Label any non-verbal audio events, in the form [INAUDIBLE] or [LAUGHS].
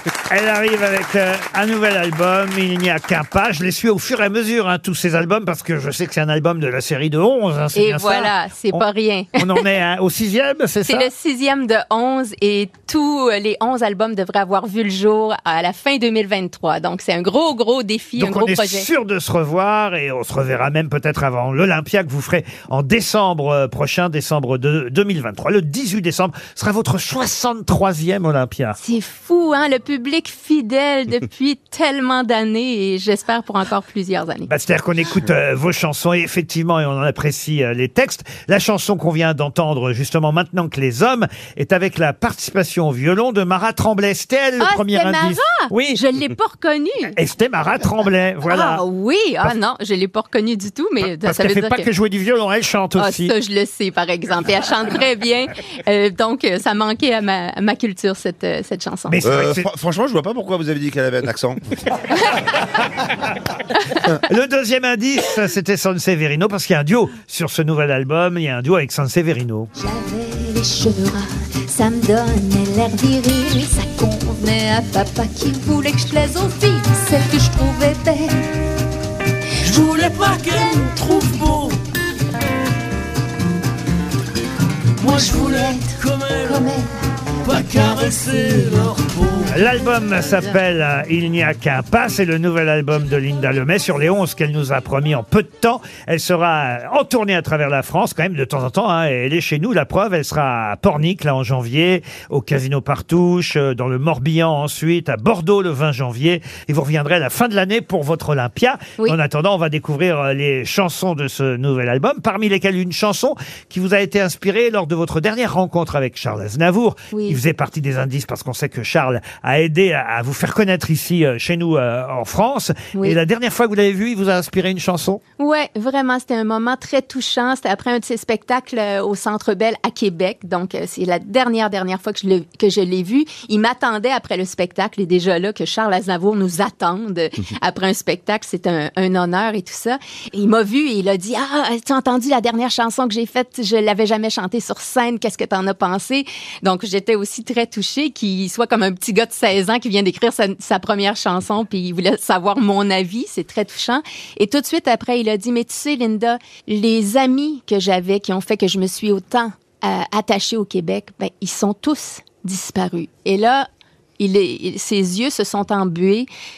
Elle arrive avec euh, un nouvel album, il n'y a qu'un pas. Je les suis au fur et à mesure, hein, tous ces albums, parce que je sais que c'est un album de la série de 11. hein, c'est Et bien ça. voilà, c'est On- pas rien. On en est hein, au sixième, c'est ça C'est le sixième de 11 et tous euh, les 11 albums devraient avoir vu le jour à la fin 2023. Donc, c'est un gros, gros défi, un Donc gros on est projet. sûr de se revoir et on se reverra même peut-être avant l'Olympia que vous ferez en décembre euh, prochain, décembre de 2023. Le 18 décembre sera votre 63e Olympia. C'est fou, hein, le public [LAUGHS] fidèle depuis tellement d'années et j'espère pour encore plusieurs années. Bah, C'est-à-dire qu'on écoute euh, vos chansons, et effectivement, et on en apprécie euh, les textes. La chanson qu'on vient d'entendre, justement, maintenant que les hommes, est avec la participation au violon de Marat Tremblay. C'était elle, le ah, premier c'était indice. Marat! Oui. Je l'ai pas reconnu. [LAUGHS] Et c'était [LAUGHS] Marat Tremblay, voilà. Ah oui, ah Parce- non, je l'ai pas reconnu du tout, mais Parce ça qu'elle veut fait dire pas que... que... jouer du violon, elle chante Ah, aussi. ça, je le sais, par exemple. Et elle chante très [LAUGHS] bien. Euh, donc, euh, ça manquait à ma, à ma culture, cette, euh, cette chanson. Euh, fran- franchement, je vois pas pourquoi vous avez dit qu'elle avait un accent. Le deuxième indice, c'était Sanseverino, parce qu'il y a un duo sur ce nouvel album, il y a un duo avec Sanseverino. J'avais les cheveux ras, ça me donnait l'air viril, ça convenait à papa qui voulait que je plaise aux filles, celles que je trouvais belles. Je voulais pas qu'elle me trouve beau. Moi je voulais être comme elle, pas caresser leur peau. L'album s'appelle euh, Il n'y a qu'un pas, c'est le nouvel album de Linda Lemay sur les 11 qu'elle nous a promis en peu de temps. Elle sera euh, en tournée à travers la France quand même de temps en temps, hein, et elle est chez nous, la preuve, elle sera à Pornic là en janvier, au Casino Partouche, euh, dans le Morbihan ensuite, à Bordeaux le 20 janvier, et vous reviendrez à la fin de l'année pour votre Olympia. En attendant, on va découvrir euh, les chansons de ce nouvel album, parmi lesquelles une chanson qui vous a été inspirée lors de votre dernière rencontre avec Charles Aznavour. Oui. Il faisait partie des indices parce qu'on sait que Charles a aidé à, à vous faire connaître ici, euh, chez nous, euh, en France. Oui. Et la dernière fois que vous l'avez vu, il vous a inspiré une chanson. Ouais, vraiment, c'était un moment très touchant. C'était après un de ses spectacles euh, au Centre Bell à Québec. Donc, euh, c'est la dernière, dernière fois que je l'ai, que je l'ai vu. Il m'attendait après le spectacle et déjà là, que Charles Aznavour nous attende [LAUGHS] euh, [LAUGHS] après un spectacle, c'est un, un honneur et tout ça. Et il m'a vu et il a dit, ah, tu as entendu la dernière chanson que j'ai faite? Je l'avais jamais chantée sur scène. Qu'est-ce que t'en as pensé? Donc, j'étais aussi très touchée qu'il soit comme un petit gars de 16 ans qui vient d'écrire sa, sa première chanson, puis il voulait savoir mon avis. C'est très touchant. Et tout de suite après, il a dit, mais tu sais, Linda, les amis que j'avais qui ont fait que je me suis autant euh, attachée au Québec, ben, ils sont tous disparus. Et là, il est- il- ses yeux se sont embués.